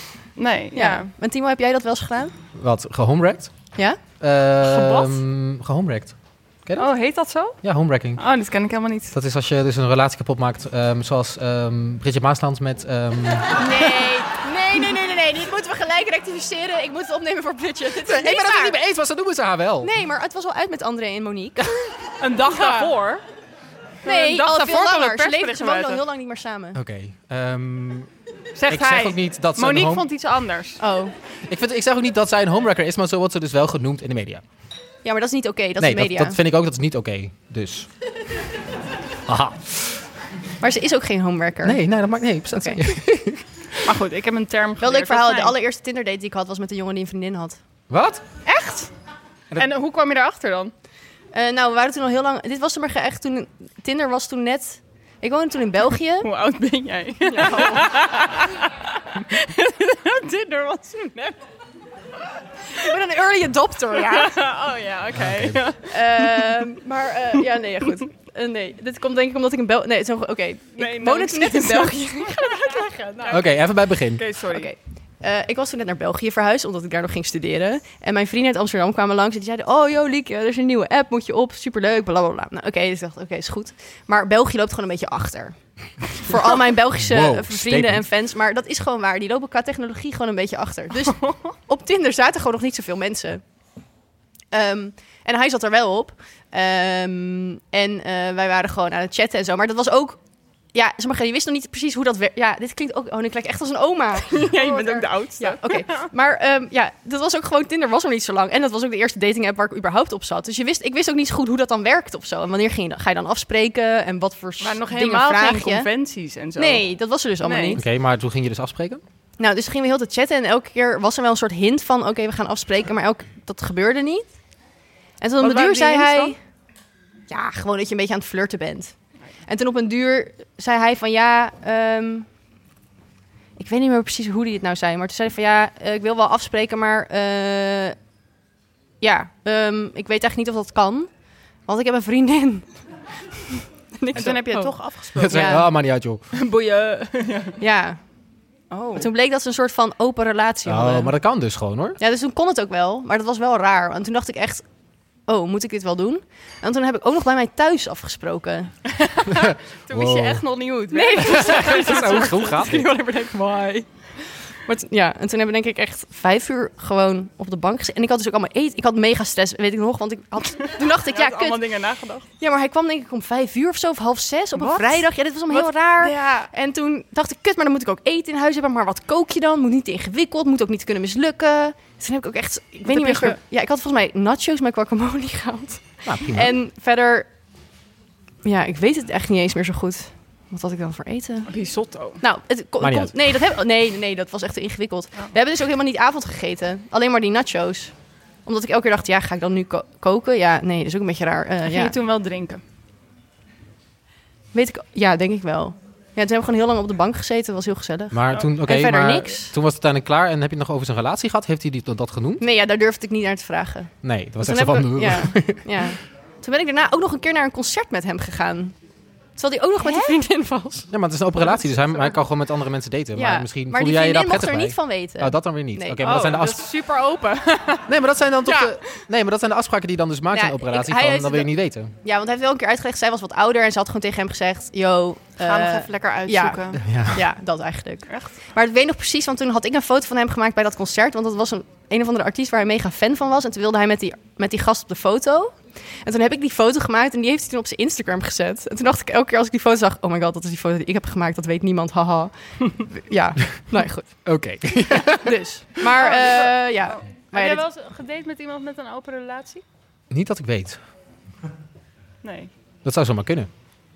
Nee, ja. Ja. En Timo, heb jij dat wel eens gedaan? Wat, gehomerekt? Ja? Ehm, gehomerekt. Oh, heet dat zo? Ja, homeracking. Oh, dat ken ik helemaal niet. Dat is als je dus een relatie kapot maakt, ehm, zoals ehm Bridget Maasland met... ehm, Nee. Nee, nee, nee, nee, nee. Dit moeten we gelijk rectificeren. Ik moet het opnemen voor Bridget. Dit is ik ben het er waar. niet mee eens, want ze noemen ze haar wel. Nee, maar het was al uit met André en Monique. Oh. Een dag daarvoor? Nee, Een dag al daarvoor veel kwam langer. het Ze leefden persbericht gewoon al buiten. Oh. heel lang niet meer samen. Oké. ehm, Zegt ik hij. Zeg ook niet dat ze Monique een home- vond iets anders. Oh. ik, vind, ik zeg ook niet dat zij een homewrecker is, maar zo wordt ze dus wel genoemd in de media. Ja, maar dat is niet oké. dat nee, is de media. Dat, dat vind ik ook, dat is niet oké. Dus. Aha. Maar ze is ook geen homewrecker. Nee, nee, dat maakt nee. dat Oké. Maar goed, ik heb een term Wel leuk geleerd, verhaal. dat De is fijn. allereerste Tinder date die ik had was met een jongen die een vriendin had. Wat? Echt? En, hoe kwam je erachter dan? Eh, nou, we waren toen al heel lang. Dit was er maar ge- echt toen. Tinder was toen net. Ik woonde toen in België. Hoe oud ben jij? Tinder was toen net. Ik ben een early adopter. Ja. oh ja, oké. Ehm, maar eh, ja, nee, ja, goed. Eh, nee, dit komt denk ik omdat ik in België. Nee, zo- oké. Nee, ik nou, woonde toen net in zo- België. Ik ga het uitleggen. Nou. Oké, even bij het begin. Oké, sorry. Eh, ik was toen net naar België verhuisd, omdat ik daar nog ging studeren. En mijn vrienden uit Amsterdam kwamen langs en die zeiden... Oh, joh, Lieke, er is een nieuwe app, moet je op, superleuk, blablabla. Nou, oké, dus ik dacht, oké, is goed. Maar België loopt gewoon een beetje achter. Voor al mijn Belgische Wow, eh, vrienden en statement. fans. Maar dat is gewoon waar. Die lopen qua technologie gewoon een beetje achter. Dus op Tinder zaten gewoon nog niet zoveel mensen. Ehm, en hij zat er wel op. Ehm, en eh, wij waren gewoon aan het chatten en zo. Maar dat was ook... Ja, zeg maar, je wist nog niet precies hoe dat werkt. Ja, dit klinkt ook... Oh, nu klink ik echt als een oma. Jij bent ook de oudste. Ja, oké. Maar ehm, ja, dat was ook gewoon... Tinder was nog niet zo lang. En dat was ook de eerste dating app waar ik überhaupt op zat. Dus je wist, ik wist ook niet zo goed hoe dat dan werkt of zo. En wanneer ging je dan, ga je dan afspreken? En wat voor Maar nog dingen helemaal vraag geen je? conventies en zo. Nee, dat was er dus allemaal Nee. niet. Oké, maar toen ging je dus afspreken? Nou, dus gingen we heel de chatten en elke keer was er wel een soort hint van: oké, we gaan afspreken, maar elk, dat gebeurde niet. En toen op Wat een duur zei waren die hints hij: dan? Ja, gewoon dat je een beetje aan het flirten bent. En toen op een duur zei hij: van ja, ehm, ik weet niet meer precies hoe die het nou zei, maar toen zei hij: van ja, eh, ik wil wel afspreken, maar eh, ja, ehm, ik weet eigenlijk niet of dat kan, want ik heb een vriendin. En, ik En zo, toen heb je het oh. toch Dat afgesproken. zei, Ja. ja. maar niet uit, joh. Boeien. ja. Ja. Oh. Maar toen bleek dat ze een soort van open relatie hadden. Oh, maar dat kan dus gewoon, hoor. Ja, dus toen kon het ook wel, maar dat was wel raar. En toen dacht ik echt, oh, moet ik dit wel doen? En toen heb ik ook nog bij mij thuis afgesproken. Toen wist je Wow. echt nog niet hoe het Nee, werkte. dat is echt- Zo, hoe gaat dit? Ik denk, why? Maar t- ja, en toen hebben we denk ik echt vijf uur gewoon op de bank gezeten. En ik had dus ook allemaal eten. Ik had mega stress, weet ik nog. Want ik had, toen dacht ik, ja, had allemaal kut. dingen nagedacht. Ja, maar hij kwam denk ik om vijf uur of zo, of half zes op een Wat? vrijdag. Ja, dit was allemaal Wat? heel raar. Ja. En toen dacht ik, kut, maar dan moet ik ook eten in huis hebben. Maar wat kook je dan? Moet niet te ingewikkeld, moet ook niet kunnen mislukken. Toen heb ik ook echt, ik weet heb niet meer. je eens- Ja, ik had volgens mij nachos met guacamole gehaald. Nou, prima. En verder, ja, ik weet het echt niet eens meer zo goed. Wat had ik dan voor eten? Risotto. Nou, het ko- Maakt niet komt- nee, dat heb, oh, nee, nee, dat was echt te Oh. ingewikkeld. We hebben dus ook helemaal niet avond gegeten. Alleen maar die nachos. Omdat ik elke keer dacht, ja, ga ik dan nu ko- koken? Ja, nee, dat is ook een beetje raar. Eh, Ging ja. je toen wel drinken? Weet ik, ja, denk ik wel. Ja, toen hebben we gewoon heel lang op de bank gezeten. was heel gezellig. Oh. Maar toen, oké, Oh. en verder maar niks. toen was het uiteindelijk klaar. En heb je het nog over zijn relatie gehad? Heeft hij die, dat genoemd? Nee, ja, daar durfde ik niet naar te vragen. Dus Nee, dat was Toen echt zo heb van... ik- ja, ja. Toen ben ik daarna ook nog een keer naar een concert met hem gegaan. Terwijl hij ook nog met een vriendin was. Ja, maar het is een open relatie, dus hij, hij kan gewoon met andere mensen daten. Ja, Maar misschien maar voelde die jij je daar vriendin prettig mocht er bij. niet van weten. Nou, dat dan weer niet. Nee. Oh, Oké, maar dat zijn de Oh, dat afspraken. is super open. Nee, maar dat zijn dan toch de... Nee, maar dat zijn de afspraken die je dan dus maakt Ja, in een open ik- relatie. hij van, heeft dan wil je het- niet weten. Ja, want hij heeft wel een keer uitgelegd, zij was wat ouder en ze had gewoon tegen hem gezegd: Yo, Ga eh, nog even lekker uitzoeken. Ja, Ja. ja, dat eigenlijk. Maar ik weet nog precies, want toen had ik een foto van hem gemaakt bij dat concert. Want dat was een, een of andere artiest waar hij mega fan van was. En toen wilde hij met die, met die gast op de foto. En toen heb ik die foto gemaakt en die heeft hij toen op zijn Instagram gezet. En toen dacht ik elke keer als ik die foto zag: Oh my god, dat is die foto die ik heb gemaakt, dat weet niemand. Haha. ja, nou ja, goed. Oké. Dus. Maar Oh, dus- eh, ja. Maar ja, Oh. heb jij dit- wel eens gedate met iemand met een open relatie? Niet dat ik weet. Nee. Dat zou zomaar kunnen.